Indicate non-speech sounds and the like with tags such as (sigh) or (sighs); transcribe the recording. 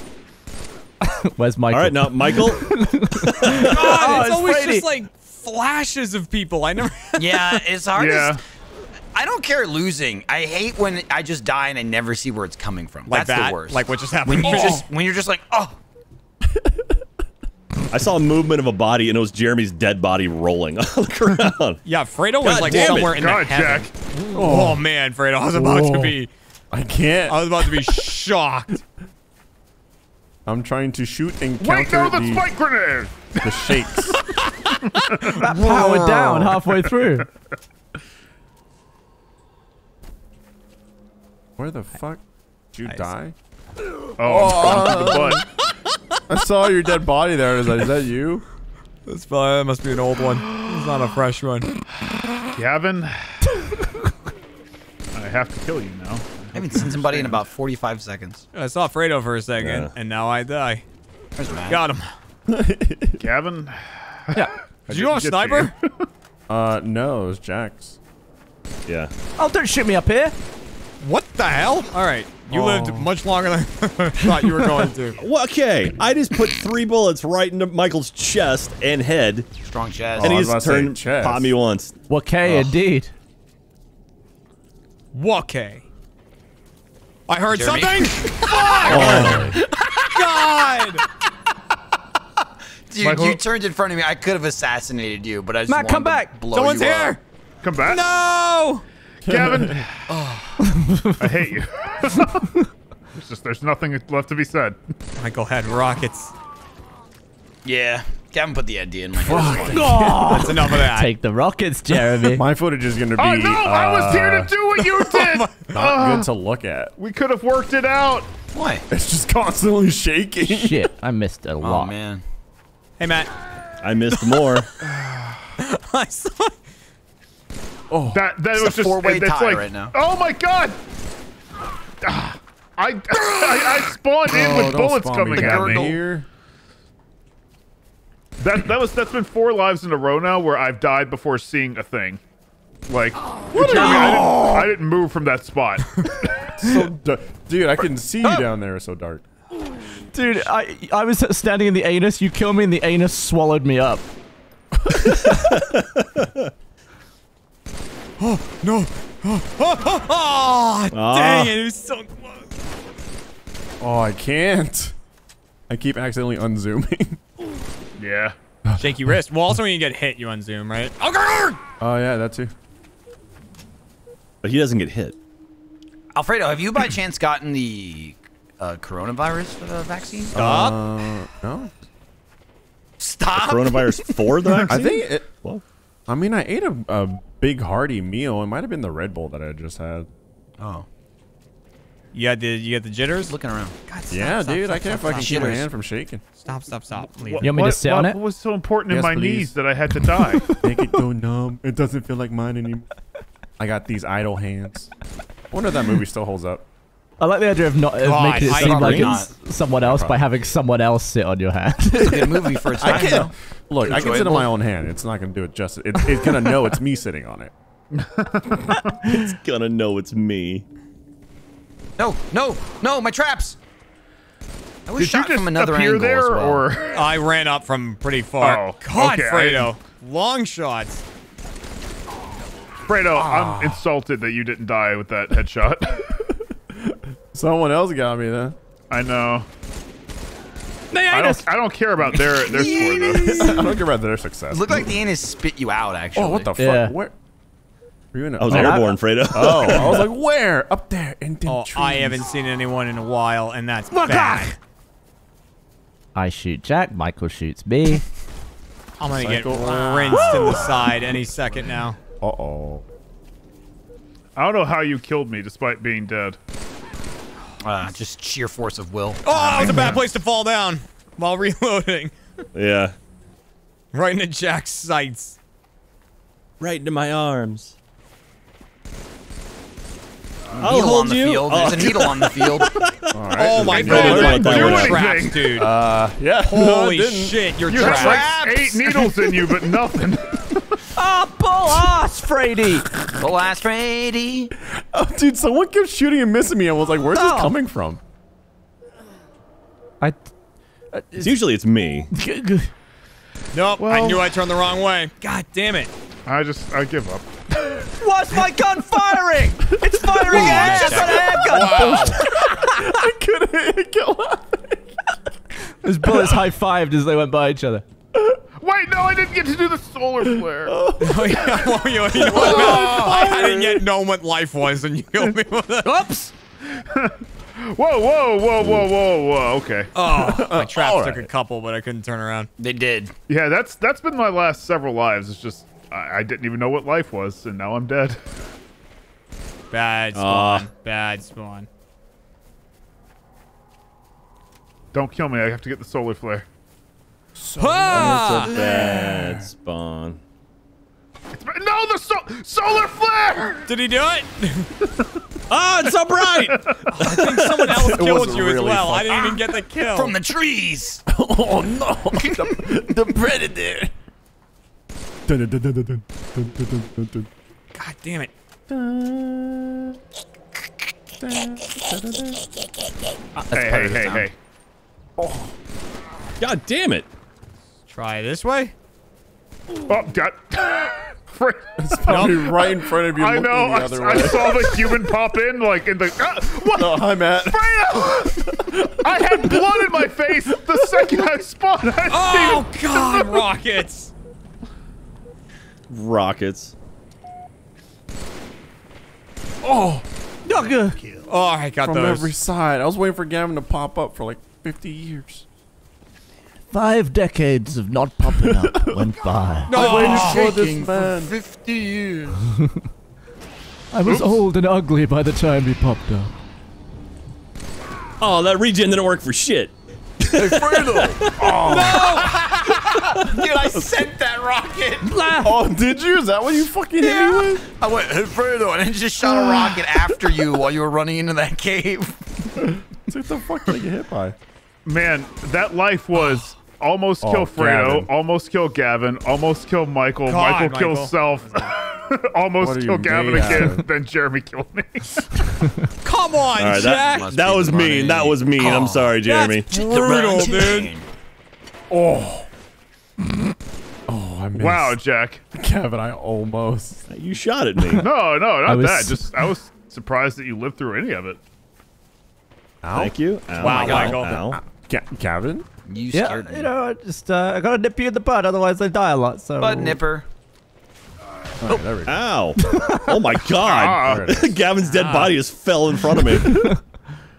Where's Michael? All right, now, Michael. God, Oh, it's it's always Brady. just like flashes of people. I never. (laughs) Yeah, it's hard. Yeah. I don't care losing. I hate when I just die and I never see where it's coming from. like That's that. the worst. Like what just happened. when you Oh. just when you're just like, oh, (laughs) I saw a movement of a body, and it was Jeremy's dead body rolling on the ground. Yeah, Fredo was God like damn it. somewhere in God, the heaven. Jack. Oh. man, Fredo, I was about to Oh. be. I can't. I was about to be (laughs) shocked. I'm trying to shoot and Wait, counter no, the the, spike grenade. the shakes. That powered down halfway through. Where the fuck did you Nice. die? Oh, oh. (laughs) the butt. I saw your dead body there. I was like, is that you? That's probably, that must be an old one. It's not a fresh one. Gavin. I have to kill you now. I haven't seen somebody in about 45 seconds. I saw Fredo for a second, Yeah. and now I die. Got him. (laughs) Gavin. Did you have a sniper? (laughs) Uh, no, it was Jack's. Yeah. Oh, don't shoot me up here. What the hell? All right. You lived much longer than (laughs) I thought you were going to. (laughs) Well, okay. I just put three bullets right into Michael's chest and head, Strong chest. and I he just about to say turned chest. pop me once. Okay, indeed. Okay. I heard Jeremy? something. Oh. God. Dude, Michael- you turned in front of me. I could have assassinated you, but I just Matt, wanted come to back. blow Someone's you here. up. Come back. No. (laughs) Gavin. (laughs) (sighs) I hate you. (laughs) It's just there's nothing left to be said. Michael had rockets. Yeah, Kevin put the idea in my head. That's enough of that. Take the rockets, Jeremy. My footage is gonna be Oh no! I was here uh, to do what you did. not Ah, good to look at. we could have worked it out. Why? It's just constantly shaking. Shit, I missed a lot. Oh lot. man. Hey Matt. I missed more. (laughs) I saw. That that was a just four-way that's tie like, right now. Oh my god! Ah, I, (laughs) I I spawned in Oh, with bullets coming me at me. here. That that was that's been four lives in a row now where I've died before seeing a thing. Like, Jeremy, I, didn't, I didn't move from that spot. (laughs) So, dude, I can see you down there. It's so dark. Dude, I I was standing in the anus. You killed me, and the anus swallowed me up. (laughs) Oh no. Oh, (laughs) dang it. It was so close. Oh, I can't. I keep accidentally unzooming. (laughs) yeah. Shaky wrist. Well, also when you get hit, you unzoom, right? Oh, okay. Oh yeah, that too. But he doesn't get hit. Alfredo, have you by chance gotten the uh, coronavirus for the vaccine? Stop. Uh, no. Stop. Coronavirus for the (laughs) vaccine? I think it. Well, I mean, I ate a, a big hearty meal. It might have been the Red Bull that I just had. Oh, You got the you got the jitters. looking around. God, stop, yeah, stop, dude, stop, I can't stop, fucking stop. keep my hand from shaking. Stop, stop, stop. Leave. What, You want me to what- sit on what it? was so important in my please. knees that I had to die? (laughs) Make it go numb. It doesn't feel like mine anymore. I got these idle hands. I wonder if that movie still holds up. I like the idea of not of God, making it I seem like agree. it's someone else by having someone else sit on your hand. It's a good movie for its I time, can though. look. I can sit on my own hand. It's not gonna do it justice. It's, it's gonna know it's me sitting on it. (laughs) it's gonna know it's me. No, no, no, my traps. I was Did you shot just from another appear angle there, as well. or I ran up from pretty far. Oh, God, okay, I Fredo. Long shots. Fredo? Ah. I'm insulted that you didn't die with that headshot. (laughs) (laughs) Someone else got me then. I know. the I don't. I don't care about their their (laughs) score though. (laughs) I don't care about their success. It looked like the anus spit you out, actually. oh, what the fuck? Yeah. Where? Were you in a, I was oh, airborne, Fredo. oh, I was like, where? Up there in the Oh, trees. I haven't seen anyone in a while, and that's Look bad. I shoot Jack. Michael shoots me. I'm gonna Cycle. get rinsed in the side any second now. Uh oh. I don't know how you killed me despite being dead. Uh, just sheer force of will. Oh, that was a bad place to fall down while (laughs) reloading. yeah. Right into Jack's sights. Right into my arms. needle I'll hold on the you. field. There's a needle on the field. (laughs) All right. Oh my god, didn't your do traps, anything. dude. Uh, yeah. Holy (laughs) no, it didn't. shit, your You had traps. like eight needles in you, but nothing. Ah, bull ass, Frady. the last Freddy. Oh, dude, someone kept shooting and missing me. I was like, where's Oh. this coming from? I. It's usually it's me. (laughs) Nope, I knew I turned the wrong way. God damn it. I just I give up. Why's my gun firing? It's firing ass. It's not a handgun. Wow. (laughs) I couldn't (laughs) kill Those bullets high fived as they went by each other. Wait, no, I didn't get to do the solar flare. (laughs) Oh, yeah, well, you, you know what? (laughs) Oh, oh, I oh. didn't yet know what life was, and you (laughs) killed me with it. Oops. Whoa, whoa, whoa, whoa, whoa, whoa. Okay. Oh, my uh, traps All took a couple, but I couldn't turn around. They did. Yeah, that's that's been my last several lives. It's just I, I didn't even know what life was, and now I'm dead. Bad Aw. spawn. Bad spawn. Don't kill me. I have to get the solar flare. So ah! Bad spawn. No, the so solar flare! Did he do it? oh, it's so bright! I think someone else killed you really as well. Fun. I didn't even get the kill. From the trees! oh, no! the, the predator! God damn it. Hey, hey, hey, hey. Oh. God damn it! Try this way. Oh, God. Frick. Probably (laughs) right in front of you. I know. The I, other I way. saw the human pop in, like in the. Ah, what? Oh, hi, Matt. Fredo! I had blood in my face the second I spawned. I Oh God, (laughs) rockets. Rockets. Oh, Oh, I got From those. every side. I was waiting for Gavin to pop up for like 50 years. Five decades of not popping up (laughs) oh went by. no. Oh, for this man. For 50 years. (laughs) I was old and ugly by the time he popped up. Oh, that regen didn't work for shit. Hey, Fredo! (laughs) oh. No! Dude, I sent that rocket. Oh, did you? Is that what you fucking hit me with? I went Fredo and it just shot a (sighs) rocket after you while you were running into that cave. What the fuck did I get hit by? Man, that life was almost Oh, kill Fredo, Gavin. almost kill Gavin, almost kill Michael, God, Michael kills Michael. self, (laughs) almost kill Gavin made again, out then Jeremy killed me. (laughs) Come on, All right, Jack. that, that was the money. mean. That was mean. Oh, I'm sorry, Jeremy. That's brutal, dude. Oh, Oh, I missed. wow, Jack. Gavin, I almost. You shot at me. (laughs) No, no, not was- that. Just I was surprised that you lived through any of it. Ow. Thank you. Ow, Wow, ow, Michael. Ow. Ga- Gavin? You Yeah, scared me. you know, I just uh, I gotta nip you in the butt, otherwise I die a lot. So. Butt nipper. All right, there we go. Ow. Oh my Ah. (laughs) god. There. Gavin's dead body just fell in front of me. Eh. (laughs)